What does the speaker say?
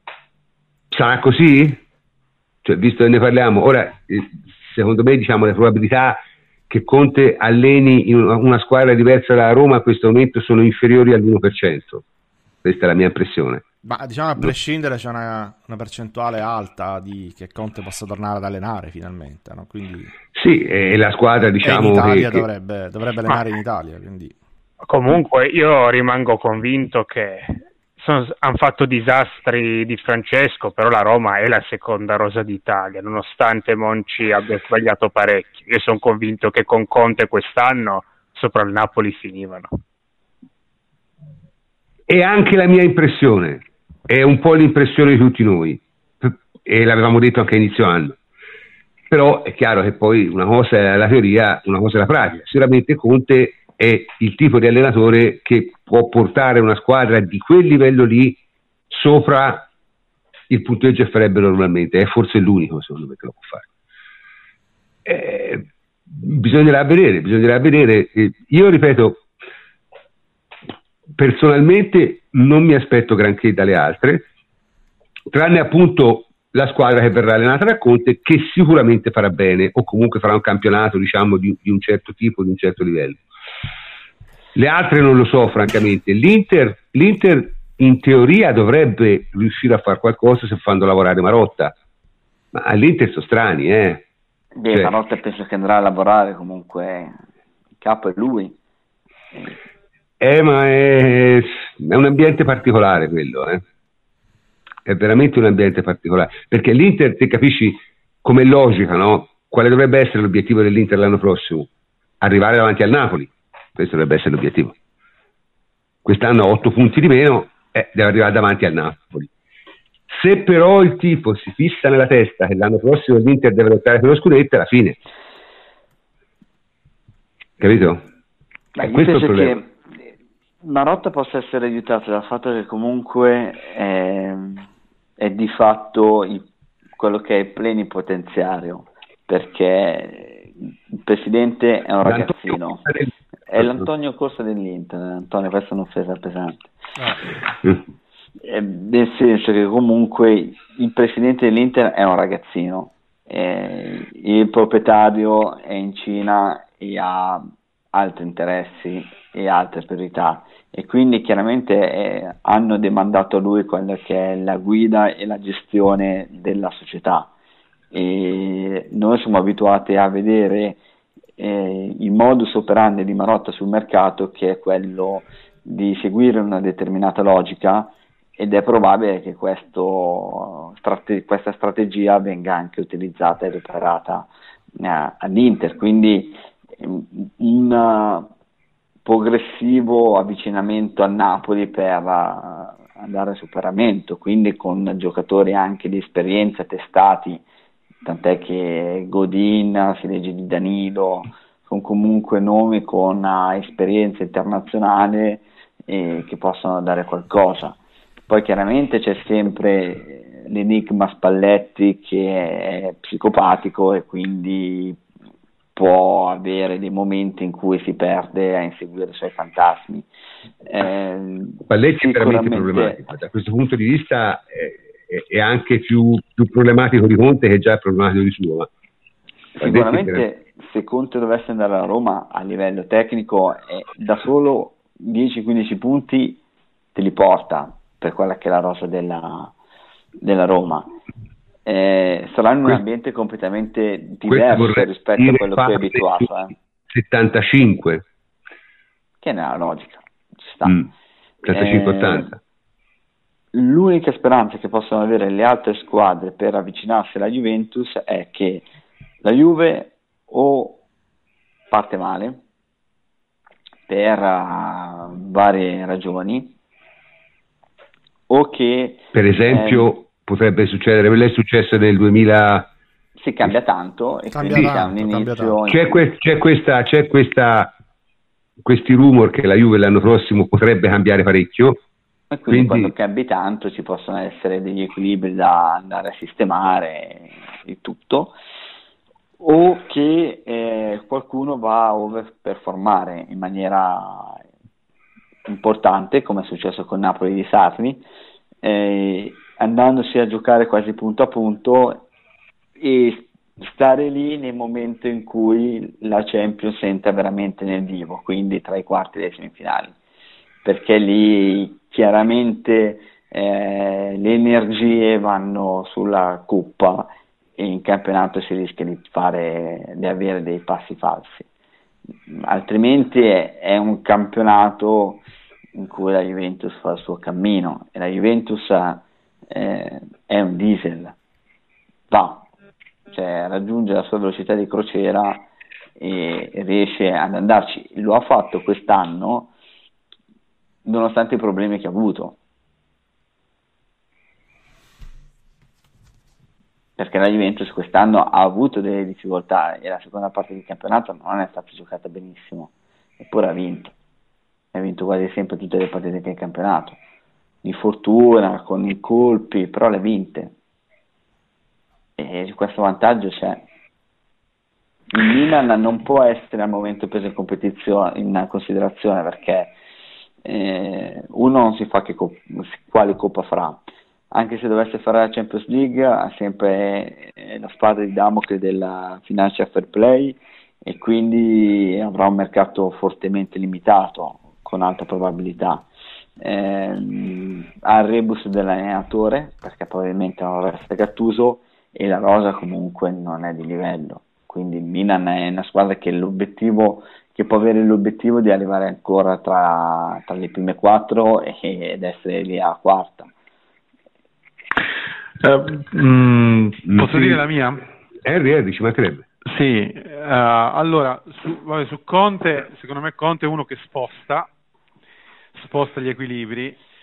Sarà così? Cioè, visto che ne parliamo, ora eh, secondo me diciamo, le probabilità che Conte alleni una squadra diversa dalla Roma a questo momento sono inferiori all'1%. Questa è la mia impressione. Ma diciamo a prescindere c'è una, una, percentuale alta di che Conte possa tornare ad allenare finalmente, no? Quindi... Sì, e la squadra diciamo... in Italia che, dovrebbe, dovrebbe, allenare in Italia, quindi... Comunque io rimango convinto che hanno fatto disastri di Francesco, però la Roma è la seconda rosa d'Italia, nonostante Monci abbia sbagliato parecchio. Io sono convinto che con Conte quest'anno sopra il Napoli finivano. E anche la mia impressione è un po' l'impressione di tutti noi, e l'avevamo detto anche a inizio anno. Però è chiaro che poi una cosa è la teoria, una cosa è la pratica. Sicuramente Conte è il tipo di allenatore che può portare una squadra di quel livello lì sopra il punteggio che farebbe normalmente. È forse l'unico, secondo me, che lo può fare. Eh, bisognerà vedere, bisognerà vedere. Eh, io ripeto, personalmente non mi aspetto granché dalle altre, tranne appunto la squadra che verrà allenata da Conte, che sicuramente farà bene, o comunque farà un campionato diciamo, di, di un certo tipo, di un certo livello. Le altre non lo so, francamente. L'Inter, l'Inter in teoria dovrebbe riuscire a fare qualcosa se fanno lavorare Marotta, ma all'Inter sono strani, eh. Beh, cioè, Marotta penso che andrà a lavorare comunque, il capo è lui. Eh, ma è, è un ambiente particolare quello, eh? È veramente un ambiente particolare. Perché l'Inter, te capisci come logica, no? Quale dovrebbe essere l'obiettivo dell'Inter l'anno prossimo? Arrivare davanti al Napoli. Questo dovrebbe essere l'obiettivo. Quest'anno ha 8 punti di meno, eh, deve arrivare davanti al Napoli. Se però il tipo si fissa nella testa che l'anno prossimo l'Inter deve lottare per lo scudetto, è la fine. Capito? Beh, io penso che Marotta possa essere aiutato dal fatto che comunque è, è di fatto il, quello che è il plenipotenziario, perché il presidente è un ragazzino, è l'Antonio Corsa dell'Inter, Antonio, questa è un'offesa pesante. Ah. Eh, nel senso che comunque il presidente dell'Inter è un ragazzino, eh, il proprietario è in Cina e ha altri interessi e altre priorità e quindi chiaramente eh, hanno demandato a lui quella che è la guida e la gestione della società e noi siamo abituati a vedere eh, il modus operandi di Marotta sul mercato che è quello di seguire una determinata logica ed è probabile che questo, strate- questa strategia venga anche utilizzata ed operata eh, all'Inter. Quindi un progressivo avvicinamento al Napoli per uh, andare a superamento, quindi con giocatori anche di esperienza testati, tant'è che Godin, si di Danilo, sono comunque nomi con uh, esperienza internazionale eh, che possono dare qualcosa. Poi chiaramente c'è sempre l'enigma Spalletti che è psicopatico e quindi può avere dei momenti in cui si perde a inseguire i suoi fantasmi. Eh, Spalletti è veramente problematico, da questo punto di vista è, è anche più, più, problematico di Conte che già è problematico di suo. Sicuramente se Conte dovesse andare a Roma a livello tecnico eh, da solo 10-15 punti te li porta per quella che è la rosa della, della Roma. Eh, sarà in un ambiente completamente diverso rispetto a quello che è abituato. Eh. 75. Che è nella logica, ci sta. Mm, 75-80. Eh, l'unica speranza che possono avere le altre squadre per avvicinarsi alla Juventus è che la Juve o parte male per uh, varie ragioni o che per esempio eh, potrebbe succedere. Lei è successo nel 2000 si cambia tanto e cambia quindi tanto, un inizio c'è, que- c'è, questa, c'è questa questi rumor che la Juve l'anno prossimo potrebbe cambiare parecchio. E quindi, quindi, quando cambi tanto ci possono essere degli equilibri da andare a sistemare e tutto o che eh, qualcuno va a overperformare in maniera importante, come è successo con Napoli di Sarni, eh, andandosi a giocare quasi punto a punto e stare lì nel momento in cui la Champions entra veramente nel vivo, quindi tra i quarti e le semifinali, perché lì chiaramente eh, le energie vanno sulla coppa e in campionato si rischia di, fare, di avere dei passi falsi. Altrimenti è, è un campionato in cui la Juventus fa il suo cammino e la Juventus eh, è un diesel, va, cioè raggiunge la sua velocità di crociera e riesce ad andarci. Lo ha fatto quest'anno nonostante i problemi che ha avuto. Perché la Juventus quest'anno ha avuto delle difficoltà e la seconda parte del campionato non è stata giocata benissimo, eppure ha vinto. Ha vinto quasi sempre tutte le partite del campionato, di fortuna, con i colpi, però le vinte. E questo vantaggio c'è. Il Milan non può essere al momento preso in, in considerazione perché eh, uno non si fa che co- quale coppa farà, anche se dovesse fare la Champions League ha sempre eh, la spada di Damocle della financial fair play e quindi avrà un mercato fortemente limitato con alta probabilità. Eh, ha il rebus dell'allenatore perché probabilmente non resta Gattuso e la rosa comunque non è di livello quindi il Milan è una squadra che, l'obiettivo, che può avere l'obiettivo di arrivare ancora tra, tra le prime quattro ed essere lì a quarta uh, mm, posso sì. dire la mia? Harry, Harry ci mancherebbe sì, uh, allora su, vabbè, su Conte, secondo me Conte è uno che sposta sposta gli equilibri